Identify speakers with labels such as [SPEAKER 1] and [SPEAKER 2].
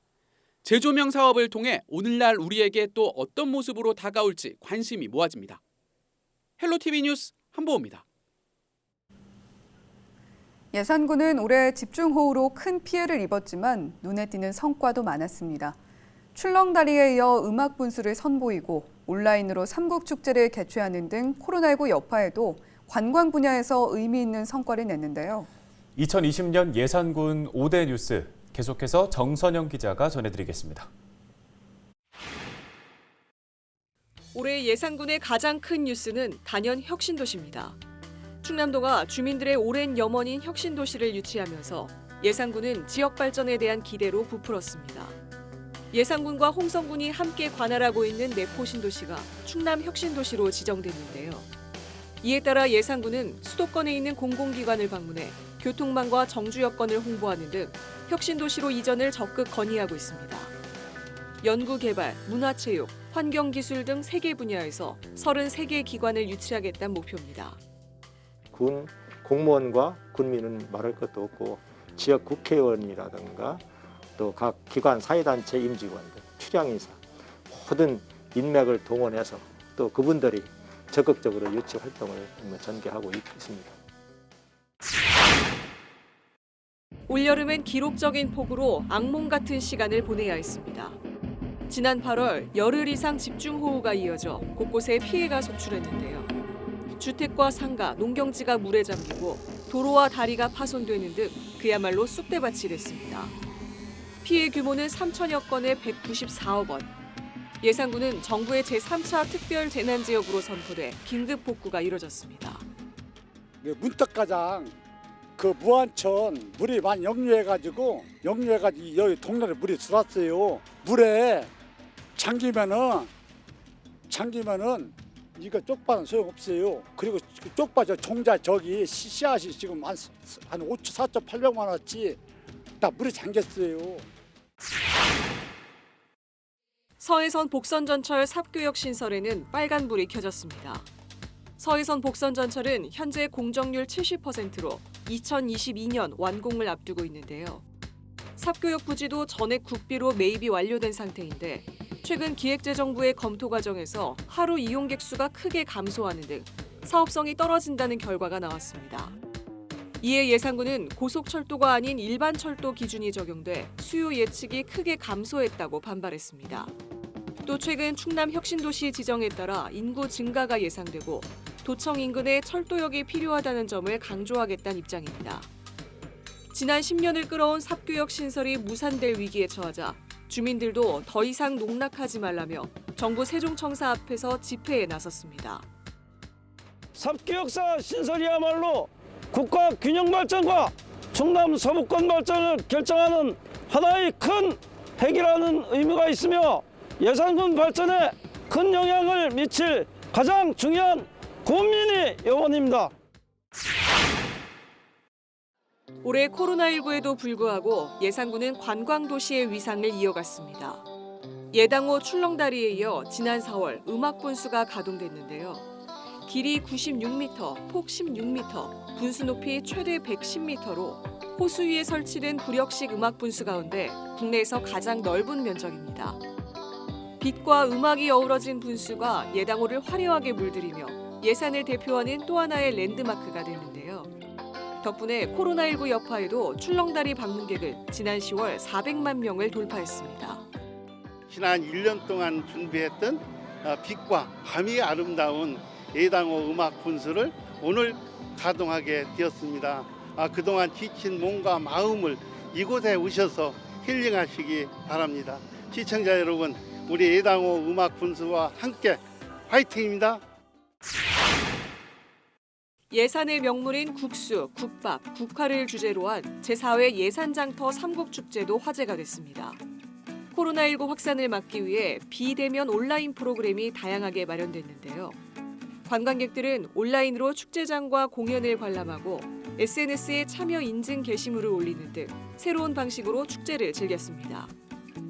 [SPEAKER 1] 재조명 사업을 통해 오늘날 우리에게 또 어떤 모습으로 다가올지 관심이 모아집니다. 헬로티비 뉴스 한보호입니다.
[SPEAKER 2] 예산군은 올해 집중호우로 큰 피해를 입었지만 눈에 띄는 성과도 많았습니다. 출렁다리에 이어 음악 분수를 선보이고 온라인으로 삼국 축제를 개최하는 등 코로나19 여파에도 관광 분야에서 의미 있는 성과를 냈는데요.
[SPEAKER 3] 2020년 예산군 5대 뉴스 계속해서 정선영 기자가 전해드리겠습니다.
[SPEAKER 4] 올해 예산군의 가장 큰 뉴스는 단연 혁신도시입니다. 충남도가 주민들의 오랜 염원인 혁신도시를 유치하면서 예산군은 지역 발전에 대한 기대로 부풀었습니다. 예산군과 홍성군이 함께 관할하고 있는 내포신도시가 충남 혁신도시로 지정됐는데요. 이에 따라 예산군은 수도권에 있는 공공기관을 방문해 교통망과 정주 여건을 홍보하는 등 혁신도시로 이전을 적극 건의하고 있습니다. 연구개발, 문화체육, 환경기술 등세개 분야에서 33개 기관을 유치하겠다는 목표입니다.
[SPEAKER 5] 군 공무원과 군민은 말할 것도 없고 지역 국회의원이라든가 또 각 기관 사회단체 임직원들 출향인사 모든 인맥을 동원해서 또 그분들이 적극적으로 유치 활동을 전개하고 있습니다.
[SPEAKER 4] 올여름엔 기록적인 폭우로 악몽 같은 시간을 보내야 했습니다. 지난 8월 열흘 이상 집중호우가 이어져 곳곳에 피해가 속출했는데요. 주택과 상가, 농경지가 물에 잠기고 도로와 다리가 파손되는 등 그야말로 쑥대밭이 됐습니다. 피해 규모는 3천여 건에 194억 원. 예산군은 정부의 제3차 특별 재난 지역으로 선포돼 긴급 복구가 이뤄졌습니다.
[SPEAKER 6] 네, 문턱가장 그 무안천 물이 많이 역류해가지고 역류해가지고 여기 동네에 물이 들어왔어요. 물에 잠기면은 잠기면은 이거 쪽파는 소용 없어요. 그리고 그 쪽파 저 종자 저기 씨- 씨앗이 지금 한, 한 5천 4,800만 원어치 다 물에 잠겼어요.
[SPEAKER 4] 서해선 복선전철 삽교역 신설에는 빨간불이 켜졌습니다. 서해선 복선전철은 현재 공정률 70%로 2022년 완공을 앞두고 있는데요. 삽교역 부지도 전액 국비로 매입이 완료된 상태인데 최근 기획재정부의 검토 과정에서 하루 이용객 수가 크게 감소하는 등 사업성이 떨어진다는 결과가 나왔습니다. 이에 예산군은 고속철도가 아닌 일반 철도 기준이 적용돼 수요 예측이 크게 감소했다고 반발했습니다. 또 최근 충남 혁신도시 지정에 따라 인구 증가가 예상되고 도청 인근에 철도역이 필요하다는 점을 강조하겠다는 입장입니다. 지난 10년을 끌어온 삽교역 신설이 무산될 위기에 처하자 주민들도 더 이상 농락하지 말라며 정부 세종청사 앞에서 집회에 나섰습니다.
[SPEAKER 7] 삽기역사 신설이야말로 국가 균형 발전과 충남 서부권 발전을 결정하는 하나의 큰 핵이라는 의미가 있으며 예산군 발전에 큰 영향을 미칠 가장 중요한 국민의 여원입니다.
[SPEAKER 4] 올해 코로나19에도 불구하고 예산군은 관광도시의 위상을 이어갔습니다. 예당호 출렁다리에 이어 지난 4월 음악 분수가 가동됐는데요. 길이 96m, 폭 16m, 분수 높이 최대 110m로 호수 위에 설치된 구력식 음악 분수 가운데 국내에서 가장 넓은 면적입니다. 빛과 음악이 어우러진 분수가 예당호를 화려하게 물들이며 예산을 대표하는 또 하나의 랜드마크가 됐는데요. 덕분에 코로나19 여파에도 출렁다리 방문객을 지난 10월 400만 명을 돌파했습니다.
[SPEAKER 8] 지난 1년 동안 준비했던 어, 빛과 밤이 아름다운 예당호 음악 분수를 오늘 가동하게 되었습니다. 아, 그동안 지친 몸과 마음을 이곳에 오셔서 힐링하시기 바랍니다. 시청자 여러분, 우리 예당호 음악 분수와 함께 화이팅입니다.
[SPEAKER 4] 예산의 명물인 국수, 국밥, 국화를 주제로 한 제4회 예산장터 삼국축제도 화제가 됐습니다. 코로나19 확산을 막기 위해 비대면 온라인 프로그램이 다양하게 마련됐는데요. 관광객들은 온라인으로 축제장과 공연을 관람하고 SNS에 참여 인증 게시물을 올리는 등 새로운 방식으로 축제를 즐겼습니다.